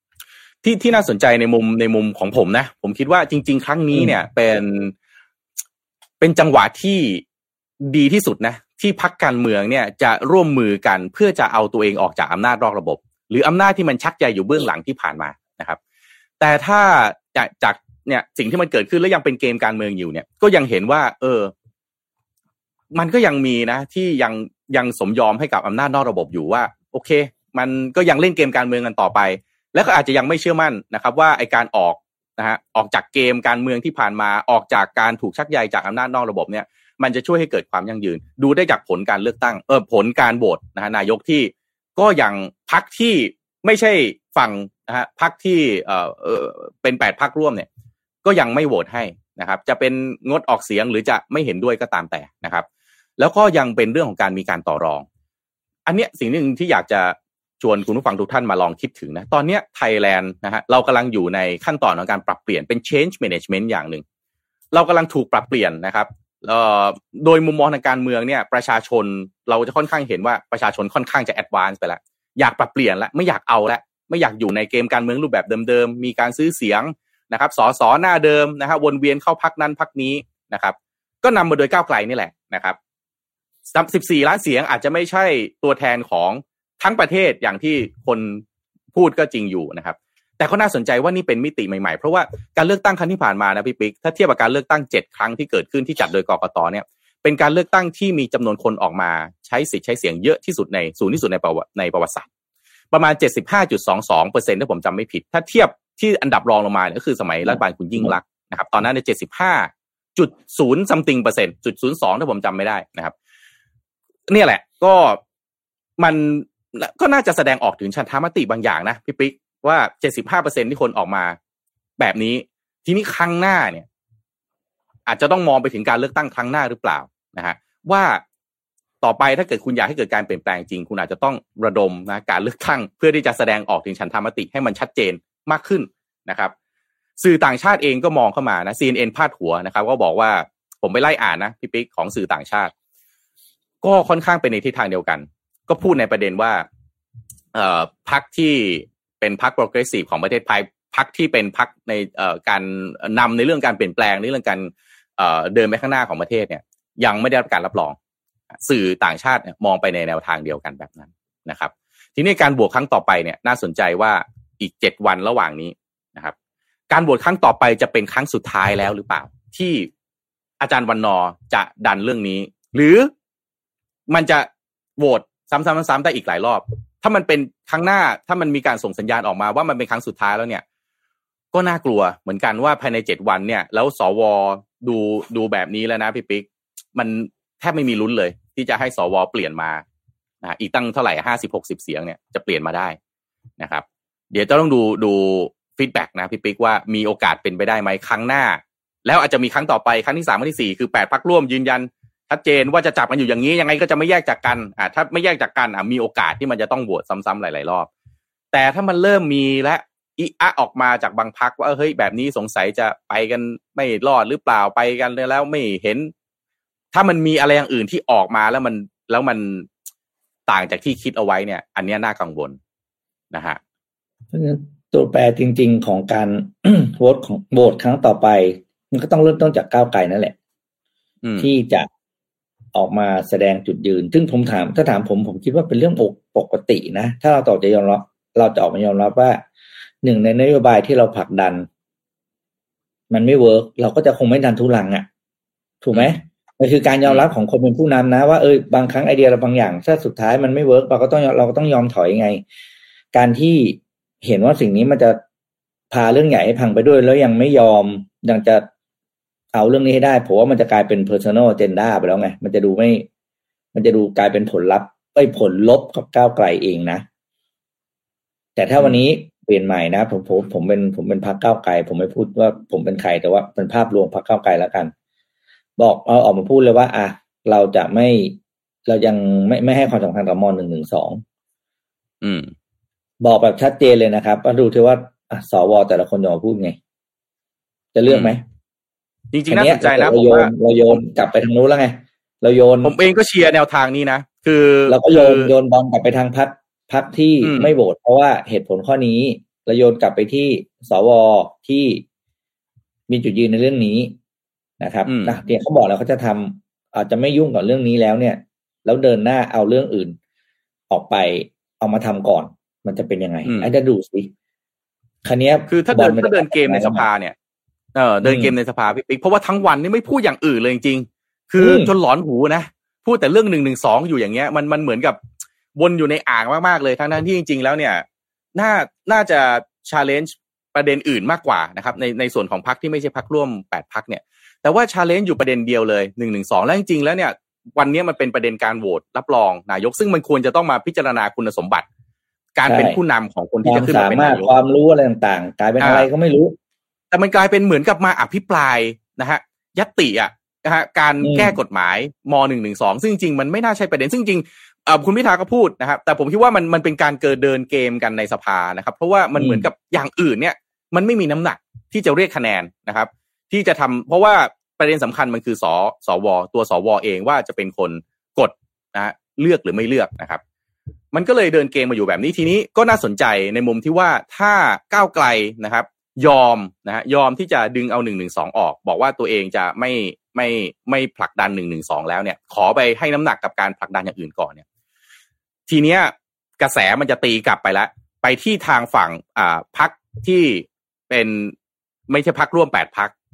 ที่ที่น่าสนใจในมุมในมุมของผมนะ ผมคิดว่าจริง ๆ ครั้งนี้เนี่ย เป็นเป็นจังหวะที่ดีที่สุดนะที่พักการเมืองเนี่ยจะร่วมมือกันเพื่อจะเอาตัวเองออกจากอำนาจนอกระบบ หรืออำนาจที่มันชักใยอยู่เบื้องหลังที่ผ่านมานะครับ แต่ถ้าจากจากเนี่ยสิ่งที่มันเกิดขึ้นแล้วยังเป็นเกมการเมืองอยู่เนี่ย ก็ยังเห็นว่า เออ มันก็ยังมีนะ ที่ยังยังสมยอมให้กับอำนาจนอกระบบอยู่ว่า โอเค มันก็ยังเล่นเกมการเมืองกันต่อไป แล้วก็อาจจะยังไม่เชื่อมั่นนะครับ ว่าไอการออกนะฮะออกจากเกมการเมืองที่ผ่านมาออกจากการถูกชักใยจากอำนาจนอกระบบเนี่ย มันจะช่วยให้เกิดความยั่งยืน ดูได้จากผลการเลือกตั้งเออผลการโหวตนะฮะนายกที่ ก็ยังพักที่ไม่ใช่ฝั่งนะฮะพักที่เออเออเป็นแปดพักร่วมเนี่ย ก็ยังไม่โหวตให้นะครับ จะเป็นงดออกเสียงหรือจะไม่เห็นด้วยก็ตามแต่นะครับ แล้วก็ยังเป็นเรื่องของการมีการต่อรอง อันเนี้ยสิ่งหนึ่งที่อยากจะชวนคุณผู้ฟังทุกท่านมาลองคิดถึงนะ ตอนเนี้ยไทยแลนด์นะฮะเรากำลังอยู่ในขั้นตอนของการปรับเปลี่ยนเป็น change management อย่างหนึ่ง เรากำลังถูกปรับเปลี่ยนนะครับ โดยมุมมองทางการเมืองเนี่ยประชาชนเราจะค่อนข้างเห็นว่าประชาชนค่อนข้างจะ advance ไปแล้วอยากปรับเปลี่ยนแล้วไม่อยากเอาแล้วไม่อยากอยู่ในเกมการเมืองรูปแบบเดิมๆมีการซื้อเสียงนะครับสอสอหน้าเดิมนะฮะวนเวียนเข้าพักนั้นพักนี้นะครับ ก็นำมาโดยก้าวไกลนี่แหละนะครับ14ล้านเสียงอาจจะไม่ใช่ตัวแทนของทั้งประเทศอย่างที่คนพูดก็จริงอยู่นะครับ แต่ก็น่าสนใจว่านี่เป็นมิติใหม่ๆ เพราะว่าการเลือกตั้งครั้งที่ผ่านมานะพี่ปิ๊กถ้าเทียบกับการเลือกตั้งเจ็ดครั้งที่เกิดขึ้นที่จัดโดยกกตเนี่ยเป็นการเลือกตั้งที่มีจำนวนคนออกมาใช้สิทธิ์ใช้เสียงเยอะที่สุดในสูงที่สุดในประวัติในประวัติศาสตร์ประมาณ 75.22เปอร์เซ็นต์ถ้าผมจำไม่ผิด ถ้าเทียบที่อันดับรองลงมาเนี่ยก็คือสมัยรัฐบาลคุณยิ่งรักนะครับ ตอนนั้นใน 75จุดศูนย์ซัมติงเปอร์เซ็นต์จุดศูนย์สองถ้าผมจำไม่ได้นะครับ เนี่ยแหละก็มันก็น่าจะแสดงออกถึงชันธามติบางอย่างนะพี่ปิ๊ก ว่า75เปอร์เซ็นที่คนออกมา แบบนี้ ทีนี้ครั้งหน้าเนี่ย อาจจะต้องมองไปถึงการเลือกตั้งครั้งหน้าหรือเปล่านะฮะว่าต่อไปถ้าเกิดคุณอยากให้เกิดการเปลี่ยนแปลงจริง คุณอาจจะต้องระดมนะการเลือกตั้งเพื่อที่จะแสดงออกถึงฉันทามติให้มันชัดเจนมากขึ้นนะครับ สื่อต่างชาติเองก็มองเข้ามานะ CNN พาดหัวนะครับ ก็บอกว่าผมไปไล่อ่านนะพี่ปิ๊กของสื่อต่างชาติ ก็ค่อนข้างเป็นในทิศทางเดียวกัน ก็พูดในประเด็นว่า เอ่อพักที่ เป็นพักโปรเกรสซีฟของประเทศไทยพักที่เป็นพักในการนำในเรื่องการเปลี่ยนแปลงในเรื่องการเดินไปข้างหน้าของประเทศเนี่ย ยังไม่ได้รับการรับรอง สื่อต่างชาติมองไปในแนวทางเดียวกันแบบนั้นนะครับ ทีนี้การบวกครั้งต่อไปเนี่ยน่าสนใจว่าอีกเจ็ดวันระหว่างนี้นะครับ การบวชครั้งต่อไปจะเป็นครั้งสุดท้ายแล้วหรือเปล่า ที่อาจารย์วันนอจะดันเรื่องนี้ หรือมันจะโหวตซ้ำๆๆได้อีกหลายรอบ ถ้ามันเป็นครั้งหน้าถ้ามันมีการส่งสัญญาณออกมาว่ามันเป็นครั้งสุดท้ายแล้วเนี่ย ก็น่ากลัวเหมือนกันว่าภายในเจ็ดวันเนี่ย แล้วสวดูดูแบบนี้แล้วนะพี่ปิ๊กมันแทบไม่มีลุ้นเลย ที่จะให้สวเปลี่ยนมานะอีกตั้งเท่าไหร่ห้าสิบหกสิบเสียงเนี่ยจะเปลี่ยนมาได้นะครับ เดี๋ยวจะต้องดูดูฟีดแบ็กนะพี่ปิ๊กว่ามีโอกาสเป็นไปได้ไหมครั้งหน้า แล้วอาจจะมีครั้งต่อไปครั้งที่สามครั้งที่สี่คือแปดพักร่วมยืนยัน ชัดเจนว่าจะจับกันอยู่อย่างนี้ยังไงก็จะไม่แยกจากกันอ่าถ้าไม่แยกจากกันอะมีโอกาสที่มันจะต้องโหวตซ้ำๆหลาย ๆ รอบ แต่ถ้ามันเริ่มมีและอีอะออกมาจากบางพักว่าเฮ้ยแบบนี้สงสัยจะไปกันไม่รอดหรือเปล่าไปกันแล้วไม่เห็น ถ้ามันมีอะไรอย่างอื่นที่ออกมาแล้วมันแล้วมันต่างจากที่คิดเอาไว้เนี่ย อันนี้น่ากังวลนะฮะเพราะฉะนั้นตัวแปรจริง ๆ ของการโหวตของโหวตครั้งต่อไป มันก็ต้องเริ่มต้นจากก้าวไกลนั่นแหละอืมที่จะ ออกมาแสดงจุดยืน ซึ่งผมถามถ้าถามผมผมคิดว่าเป็นเรื่องปกตินะ ถ้าเราต่อจะยอมรับ เราจะออกมายอมรับว่าหนึ่งในนโยบายที่เราผลักดัน มันไม่เวิร์กเราก็จะคงไม่ดันทุลังอะ่ะ ถูกไหมมันคือการยอมรับของคนเป็นผู้นำนะ ว่าเออบางครั้งไอเดียเราบางอย่าง ถ้าสุดท้ายมันไม่เวิร์กเราก็ต้องเราก็ต้องยอมถอยไง การที่เห็นว่าสิ่งนี้มันจะพาเรื่องใหญ่ให้พังไปด้วย แล้วยังไม่ยอมยังจะ เอาเรื่องนี้ให้ได้ผมว่ามันจะกลายเป็น personal agenda ไปแล้วไง มันจะดูไม่ มันจะดูกลายเป็นผลลัพธ์ไอ้ยผลลบกับก้าวไกลเองนะ แต่ถ้าวันนี้เปลี่ยนใหม่นะผมผมผมเป็นผมเป็นพรรคก้าวไกล ผมไม่พูดว่าผมเป็นใครแต่ว่าเป็นภาพรวมพรรคก้าวไกลแล้วกัน บอกเอาออกมาพูดเลยว่า อะเราจะไม่เรายังไม่ไม่ให้ความสำคัญกับมหนึ่งหนึ่งสองอืมบอกแบบชัดเจนเลยนะครับว่าดูเถอะว่าอะสวแต่ละคนจะมาพูดไง จะเลือกไหม จริงๆน่าสนใจนะเราผมโยว่านเราโยนกลับไปทางนู้นแล้วไง เราโยนผมเองก็เชียร์แนวทางนี้นะคือเราก็โยนคือโยนบอลกลับไปทางพักพักที่อืมไม่โหวตเพราะว่าเหตุผลข้อนี้เราโยนกลับไปที่สวที่มีจุดยืนในเรื่องนี้นะครับนะเนี่ยเขาบอกแล้วเขาจะทำอาจจะไม่ยุ่งกับเรื่องนี้แล้วเนี่ย แล้วเดินหน้าเอาเรื่องอื่น ออกไปเอามาทำก่อน มันจะเป็นยังไงไอ้จะดูสิคันนี้ยคือถ้าเดินบลมัถ้าเดินเกมในสภาเนี่ย เออเดินเกมในสภาพี่ปิ๊กเพราะว่าทั้งวันนี่ไม่พูดอย่างอื่นเลยจริงๆคืออมจนหลอนหูนะพูดแต่เรื่องหนึ่งหนึ่งสองอยู่อย่างเงี้ย มันมันเหมือนกับวนอยู่ในอ่างมากๆเลยทั้งนั้นที่จริง ๆ แล้วเนี่ยน่าน่าจะชาเลนจ์ประเด็นอื่นมากกว่านะครับในในส่วนของพักที่ไม่ใช่พักร่วมแปดพักเนี่ย แต่ว่าชาเลนจ์อยู่ประเด็นเดียวเลยหนึ่งหนึ่งสองแล้วจริงๆแล้วเนี่ย วันนี้มันเป็นประเด็นการโหวตรับรองนายก ซึ่งมันควรจะต้องมาพิจารณาคุณสมบัติ การเป็นผู้นำของคนคที่วาจะมขึ้นสามาเป็นมารถนายกความรู้อะไรต่างๆ กลายเป็นอ่าอะไรก็ไม่รู้ แต่มันกลายเป็นเหมือนกับมาอภิปรายนะฮะยัตติอะนะฮะการอืมแก้กฎหมายมหนึ่งหนึ่งสองซึ่งจริงๆมันไม่น่าใช่ประเด็นซึ่งจริงเอ่อคุณพิธาก็พูดนะครับ แต่ผมคิดว่ามันมันเป็นการเกิดเดินเกมกันในสภานะครับ เพราะว่ามันเหมือนกับอย่างอื่นเนี่ย มันไม่มีน้ำหนักที่จะเรียกคะแนนนะครับ ที่จะทำเพราะว่าประเด็นสำคัญมันคือสสวตัวสวเองว่าจะเป็นคนกดนะฮะเลือกหรือไม่เลือกนะครับ มันก็เลยเดินเกมมาอยู่แบบนี้ทีนี้ก็น่าสนใจในมุมที่ว่าถ้าก้าวไกลนะครับ ยอมนะฮะยอมที่จะดึงเอาหนึ่งหนึ่งสองออก บอกว่าตัวเองจะไม่ไม่ไม่ผลักดันหนึ่งหนึ่งสองแล้วเนี่ย ขอไปให้น้ำหนักกับการผลักดันอย่างอื่นก่อนเนี่ย ทีเนี้ยกระแสมันจะตีกลับไปแล้วไปที่ทางฝั่งอ่าพักที่เป็นไม่ใช่พักร่วมแปดพัก